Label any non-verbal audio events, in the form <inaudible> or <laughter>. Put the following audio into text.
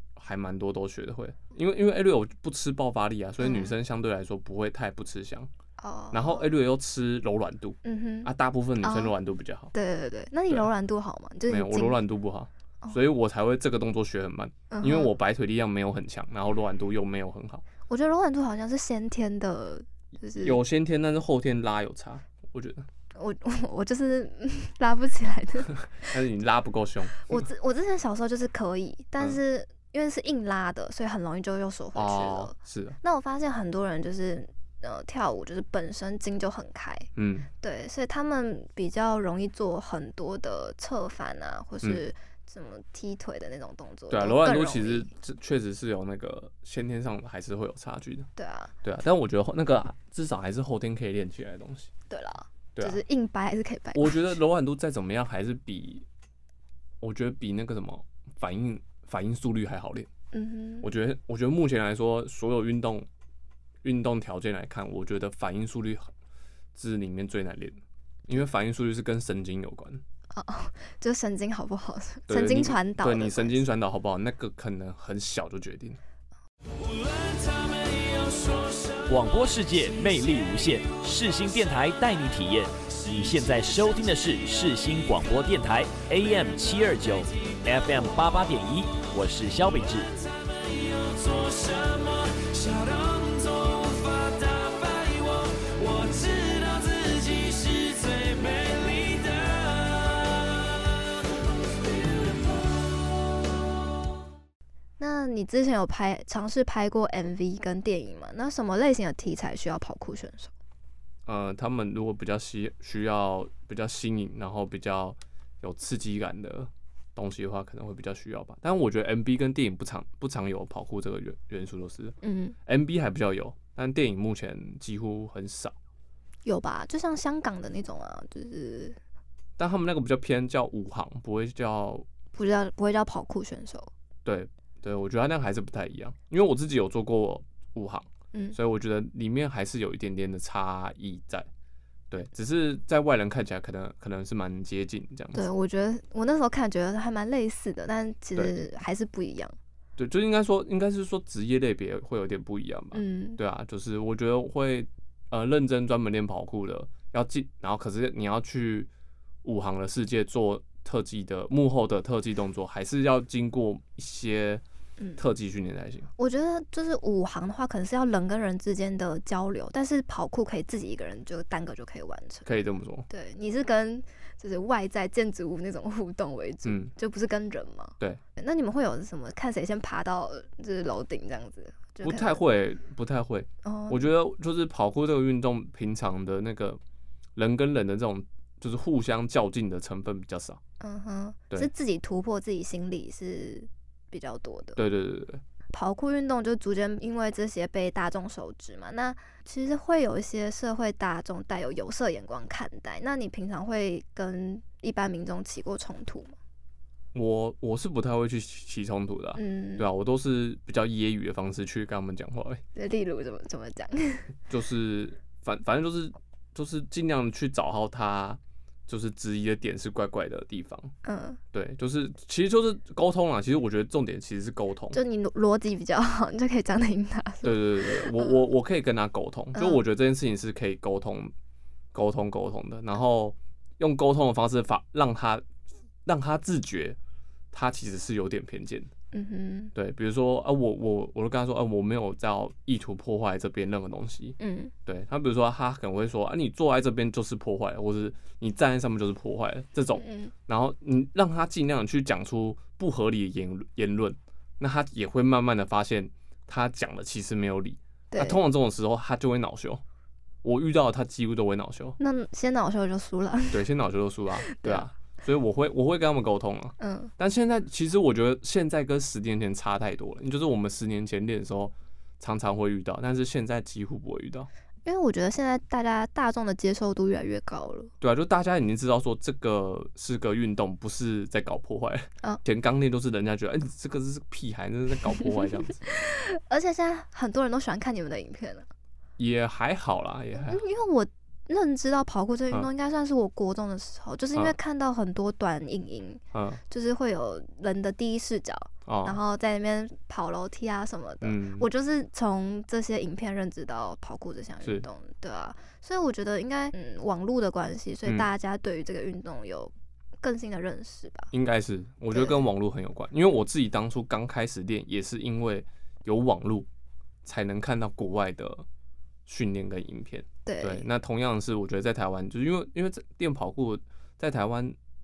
还蛮多都学的会，因为因为 aerial 不吃爆发力啊，所以嗯女生相对来说不会太不吃香。哦。然后 aerial 又吃柔软度嗯哼，啊，大部分女哦生柔软度比较好，对对对，那你对柔软度好吗？就是你没有我筋柔，软度不好哦，所以我才会这个动作学很慢，嗯因为哼我摆腿力量没有很强，然后柔软度又没有很好，我觉得柔软度好像是先天的，就是有先天但是后天拉有差，我觉得，我 <laughs> 我我就是拉不起来的。但是你拉不够凶， <laughs> 我之我之前小时候就是可以，但嗯是因为是硬拉的，所以很容易就又缩回去了。哦，是的，那我发现很多人就是呃跳舞就是本身筋就很开，嗯，对，所以他们比较容易做很多的侧翻啊，或是什么踢腿的那种动作。嗯对啊，都柔软更度容其实易这确实是有那个先天上还是会有差距的，对啊，对啊，但我觉得后那个啊至少还是后天可以练起来的东西，对啦，对就啊，是硬掰还是可以掰。我觉得柔软度再怎么样还是比，我觉得比那个什么反应反应速率还好练。嗯我哼，觉得，我觉得目前来说，所有运动运动条件来看，我觉得反应速率是里面最难练的，因为反应速率是跟神经有关，就神经好不好， <laughs> 对神经你传导的对关系，你神经传导好不好，那个可能很小就决定了。广播世界魅力无限，世新电台带你体验。你现在收听的是世新广播电台 AM 七二九，FM 八八点一，我是肖秉志。那你之前有拍尝试拍过 MV 跟电影吗？那什么类型的题材需要跑酷选手？呃，他们如果比较吸需要比较新颖，然后比较有刺激感的东西的话，可能会比较需要吧。但我觉得 MB 跟电影不常不常有跑酷这个元元素，都是嗯， MB 还比较有，但电影目前几乎很少。有吧？就像香港的那种啊，就是但他们那个比较偏叫武行，不会叫不知道不会叫跑酷选手。对对，我觉得他那个还是不太一样，因为我自己有做过武行，嗯所以我觉得里面还是有一点点的差异在。对，只是在外人看起来可能可能是蛮接近这样子。对，我觉得我那时候看觉得还蛮类似的，但其实还是不一样。对，就应该说，应该是说职业类别会有点不一样吧。嗯，对啊，就是我觉得会呃认真专门练跑酷的要进，然后可是你要去武行的世界做特技的幕后的特技动作，还是要经过一些嗯特技训练才行。我觉得就是五行的话，可能是要人跟人之间的交流，但是跑酷可以自己一个人就单个就可以完成。可以这么说，对，你是跟就是外在建筑物那种 <laughs> 互动为主，嗯就不是跟人嘛。对，那你们会有什么看谁先爬到就是楼顶这样子？就不可太能。会，不太会。哦，我觉得就是跑酷这个运动，平常的那个人跟人的这种就是互相较劲的成分比较少。嗯哼，对是自己突破自己心理是比较多的。对对对对对，跑酷运动就逐渐因为这些被大众熟知嘛，那其实会有一些社会大众带有有色眼光看待。那你平常会跟一般民众起过冲突吗？我我是不太会去起起冲突的、啊。嗯，对啊，我都是比较揶揄的方式去跟他们讲话而已、对，嗯例如怎么怎么讲？ <laughs> 就是反反正就是就是尽量去找到他就是质疑的点是怪怪的地方。嗯，对，就是其实就是沟通啦。其实我觉得重点其实是沟通。就你逻逻辑比较好，你就可以讲得赢他。是吧对对对，对我我我可以跟他沟通，就嗯我觉得这件事情是可以沟通、沟通、沟通的，然后用沟通的方式发让他让他自觉，他其实是有点偏见的。嗯哼，对，比如说啊，我我我就跟他说，啊，我没有在意图破坏这边任何东西。嗯对他，比如说他可能会说啊，你坐在这边就是破坏了，或是你站在上面就是破坏了这种，嗯然后你让他尽量去讲出不合理的言言论，那他也会慢慢的发现他讲的其实没有理。对。啊那通常这种时候他就会恼羞，我遇到的他几乎都会恼羞，那先恼羞就输了。对，先恼羞就输啊，对啊，所以我会我会跟他们沟通啊。嗯但现在其实我觉得现在跟十年前差太多了，就是我们十年前练的时候常常会遇到，但是现在几乎不会遇到。因为我觉得现在大家大众的接受度越来越高了。对啊，就大家已经知道说这个是个运动，不是在搞破坏。嗯前刚练都是人家觉得，哎、你这个是屁孩，这是在搞破坏这样子，而且现在很多人都喜欢看你们的影片了，也还好啦，也嗯还好。，因为我认知到跑酷这个运哎嗯动，应该算是我国中的时候，就是因为嗯看到很多短影音，嗯就是会有人的第一视角，哦，然后在那边跑楼梯啊什么的。嗯，我就是从这些影片认知到跑酷这项是运动，对啊，所以我觉得应该嗯网络的关系，所嗯以大家对于这个运动有更新的认识吧。应该是，我觉得对跟网络很有关，因为我自己当初刚开始练也是因为有网络才能看到国外的训练跟影片。对，对，那同样是我觉得在台湾，就是因为因为这练跑酷在台湾